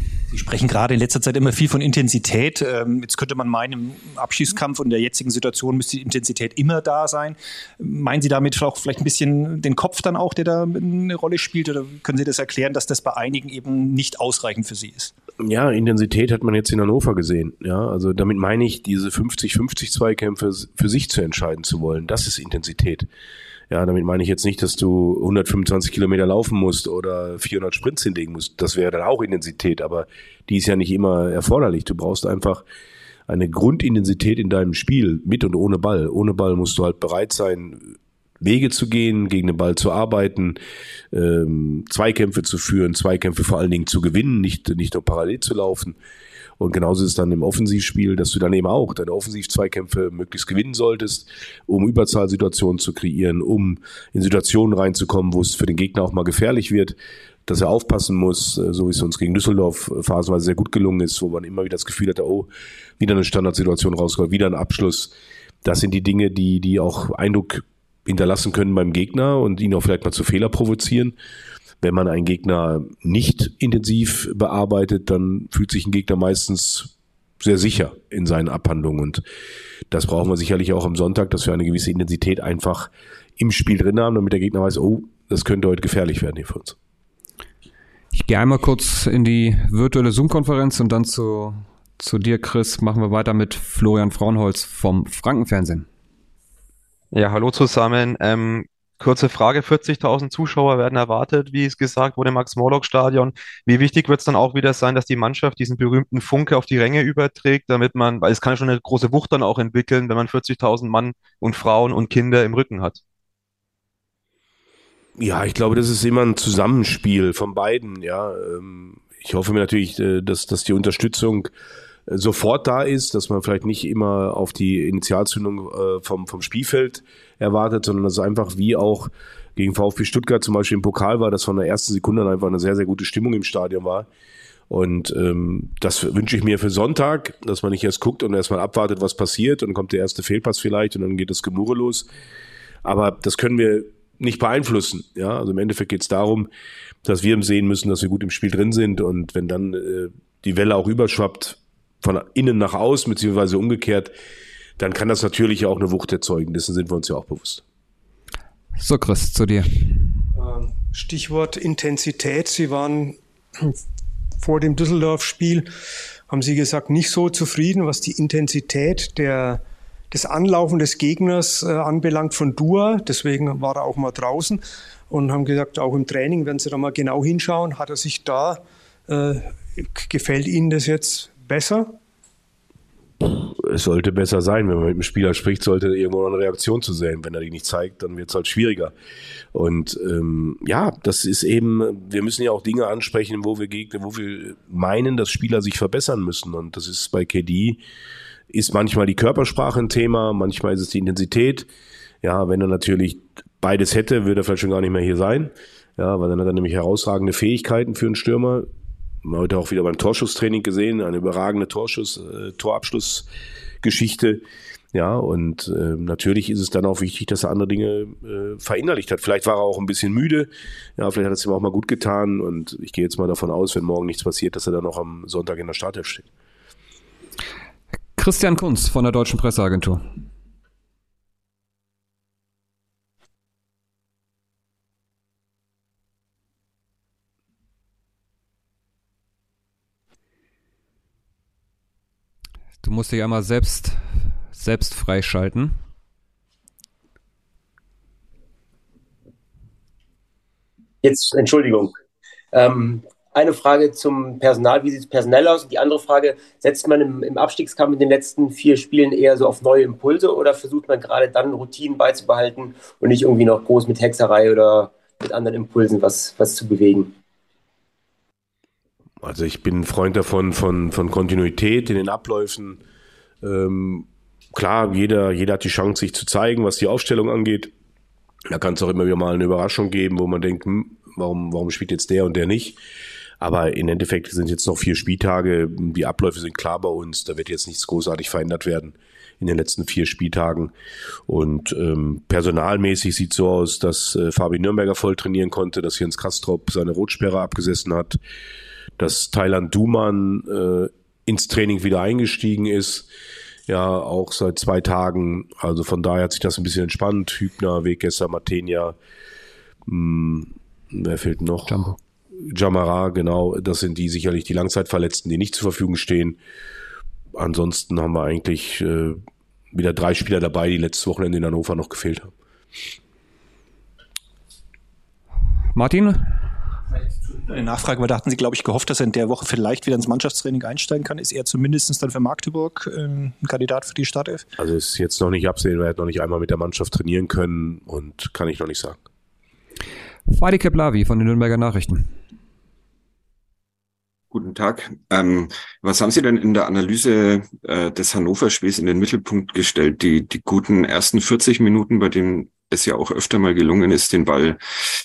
Sie sprechen gerade in letzter Zeit immer viel von Intensität. Ähm, jetzt könnte man meinen, im Abschießkampf und der jetzigen Situation müsste die Intensität immer da sein. Meinen Sie damit auch vielleicht ein bisschen den Kopf dann auch, der da eine Rolle spielt? Oder können Sie das erklären, dass das bei einigen eben nicht ausreichend für Sie ist? Ja, Intensität hat man jetzt in Hannover gesehen. Ja, also damit meine ich, diese 50-50 Zweikämpfe für sich zu entscheiden zu wollen. Das ist Intensität. Ja, damit meine ich jetzt nicht, dass du 125 Kilometer laufen musst oder 400 Sprints hinlegen musst. Das wäre dann auch Intensität, aber die ist ja nicht immer erforderlich. Du brauchst einfach eine Grundintensität in deinem Spiel mit und ohne Ball. Ohne Ball musst du halt bereit sein, Wege zu gehen, gegen den Ball zu arbeiten, ähm, Zweikämpfe zu führen, Zweikämpfe vor allen Dingen zu gewinnen, nicht, nicht nur parallel zu laufen. Und genauso ist es dann im Offensivspiel, dass du dann eben auch deine Offensivzweikämpfe möglichst gewinnen solltest, um Überzahlsituationen zu kreieren, um in Situationen reinzukommen, wo es für den Gegner auch mal gefährlich wird, dass er aufpassen muss, äh, so wie es uns gegen Düsseldorf phasenweise sehr gut gelungen ist, wo man immer wieder das Gefühl hatte, oh, wieder eine Standardsituation rausgeholt, wieder ein Abschluss. Das sind die Dinge, die, die auch Eindruck hinterlassen können beim Gegner und ihn auch vielleicht mal zu Fehler provozieren. Wenn man einen Gegner nicht intensiv bearbeitet, dann fühlt sich ein Gegner meistens sehr sicher in seinen Abhandlungen. Und das brauchen wir sicherlich auch am Sonntag, dass wir eine gewisse Intensität einfach im Spiel drin haben, damit der Gegner weiß, oh, das könnte heute gefährlich werden hier für uns. Ich gehe einmal kurz in die virtuelle Zoom-Konferenz und dann zu, zu dir, Chris, machen wir weiter mit Florian Fraunholz vom Frankenfernsehen. Ja, hallo zusammen. Ähm, Kurze Frage, 40.000 Zuschauer werden erwartet, wie es gesagt wurde, im Max-Morlock-Stadion. Wie wichtig wird es dann auch wieder sein, dass die Mannschaft diesen berühmten Funke auf die Ränge überträgt, damit man, weil es kann ja schon eine große Wucht dann auch entwickeln, wenn man 40.000 Mann und Frauen und Kinder im Rücken hat. Ja, ich glaube, das ist immer ein Zusammenspiel von beiden. Ja, ähm, ich hoffe mir natürlich, äh, dass, dass die Unterstützung sofort da ist, dass man vielleicht nicht immer auf die Initialzündung äh, vom, vom Spielfeld erwartet, sondern dass es einfach wie auch gegen VfB Stuttgart zum Beispiel im Pokal war, dass von der ersten Sekunde an einfach eine sehr, sehr gute Stimmung im Stadion war. Und ähm, das wünsche ich mir für Sonntag, dass man nicht erst guckt und erstmal abwartet, was passiert und kommt der erste Fehlpass vielleicht und dann geht das Gemurre los. Aber das können wir nicht beeinflussen. Ja, also im Endeffekt geht es darum, dass wir sehen müssen, dass wir gut im Spiel drin sind und wenn dann äh, die Welle auch überschwappt von innen nach außen beziehungsweise umgekehrt, dann kann das natürlich auch eine Wucht erzeugen. Dessen sind wir uns ja auch bewusst. So, Chris, zu dir. Ähm, Stichwort Intensität. Sie waren vor dem Düsseldorf-Spiel, haben Sie gesagt, nicht so zufrieden, was die Intensität der das Anlaufen des Gegners äh, anbelangt von Dua. Deswegen war er auch mal draußen und haben gesagt, auch im Training werden sie da mal genau hinschauen. Hat er sich da, äh, gefällt Ihnen das jetzt besser? Es sollte besser sein, wenn man mit dem Spieler spricht, sollte irgendwo eine Reaktion zu sehen. Wenn er die nicht zeigt, dann wird es halt schwieriger. Und ähm, ja, das ist eben, wir müssen ja auch Dinge ansprechen, wo wir Gegner, wo wir meinen, dass Spieler sich verbessern müssen. Und das ist bei KD ist manchmal die Körpersprache ein Thema, manchmal ist es die Intensität. Ja, wenn er natürlich beides hätte, würde er vielleicht schon gar nicht mehr hier sein. Ja, weil dann hat er nämlich herausragende Fähigkeiten für einen Stürmer. Heute auch wieder beim Torschusstraining gesehen, eine überragende Torschuss, äh, Torabschlussgeschichte. Ja, und äh, natürlich ist es dann auch wichtig, dass er andere Dinge äh, verinnerlicht hat. Vielleicht war er auch ein bisschen müde. Ja, vielleicht hat es ihm auch mal gut getan. Und ich gehe jetzt mal davon aus, wenn morgen nichts passiert, dass er dann auch am Sonntag in der Startelf steht. Christian Kunz von der Deutschen Presseagentur. Du musst dich einmal selbst, selbst freischalten. Jetzt, Entschuldigung. Ähm, eine Frage zum Personal, wie sieht es personell aus? Und die andere Frage, setzt man im, im, Abstiegskampf in den letzten vier Spielen eher so auf neue Impulse oder versucht man gerade dann Routinen beizubehalten und nicht irgendwie noch groß mit Hexerei oder mit anderen Impulsen was, was zu bewegen? Also ich bin ein Freund davon, von, von Kontinuität in den Abläufen. Ähm, klar, jeder, jeder hat die Chance, sich zu zeigen, was die Aufstellung angeht. Da kann es auch immer wieder mal eine Überraschung geben, wo man denkt, hm, warum, warum spielt jetzt der und der nicht? Aber im Endeffekt sind jetzt noch vier Spieltage. Die Abläufe sind klar bei uns. Da wird jetzt nichts großartig verändert werden in den letzten vier Spieltagen. Und ähm, personalmäßig sieht so aus, dass äh, Fabi Nürnberger voll trainieren konnte, dass Jens Kastrop seine Rotsperre abgesessen hat, dass Thailand Duman äh, ins Training wieder eingestiegen ist. Ja, auch seit zwei Tagen. Also von daher hat sich das ein bisschen entspannt. Hübner, Wegesser, Matenia. Hm, wer fehlt noch? Jumbo. Jamara, genau, das sind die sicherlich die Langzeitverletzten, die nicht zur Verfügung stehen. Ansonsten haben wir eigentlich äh, wieder drei Spieler dabei, die letztes Wochenende in Hannover noch gefehlt haben. Martin? Eine Nachfrage, weil da hatten Sie, glaube ich, gehofft, dass er in der Woche vielleicht wieder ins Mannschaftstraining einsteigen kann. Ist er zumindest dann für Magdeburg äh, ein Kandidat für die Startelf? Also ist jetzt noch nicht absehen, er hat noch nicht einmal mit der Mannschaft trainieren können und kann ich noch nicht sagen. Fadi Keplavi von den Nürnberger Nachrichten. Guten Tag. Ähm, was haben Sie denn in der Analyse äh, des Hannover-Spiels in den Mittelpunkt gestellt? Die, die guten ersten 40 Minuten, bei denen es ja auch öfter mal gelungen ist, den Ball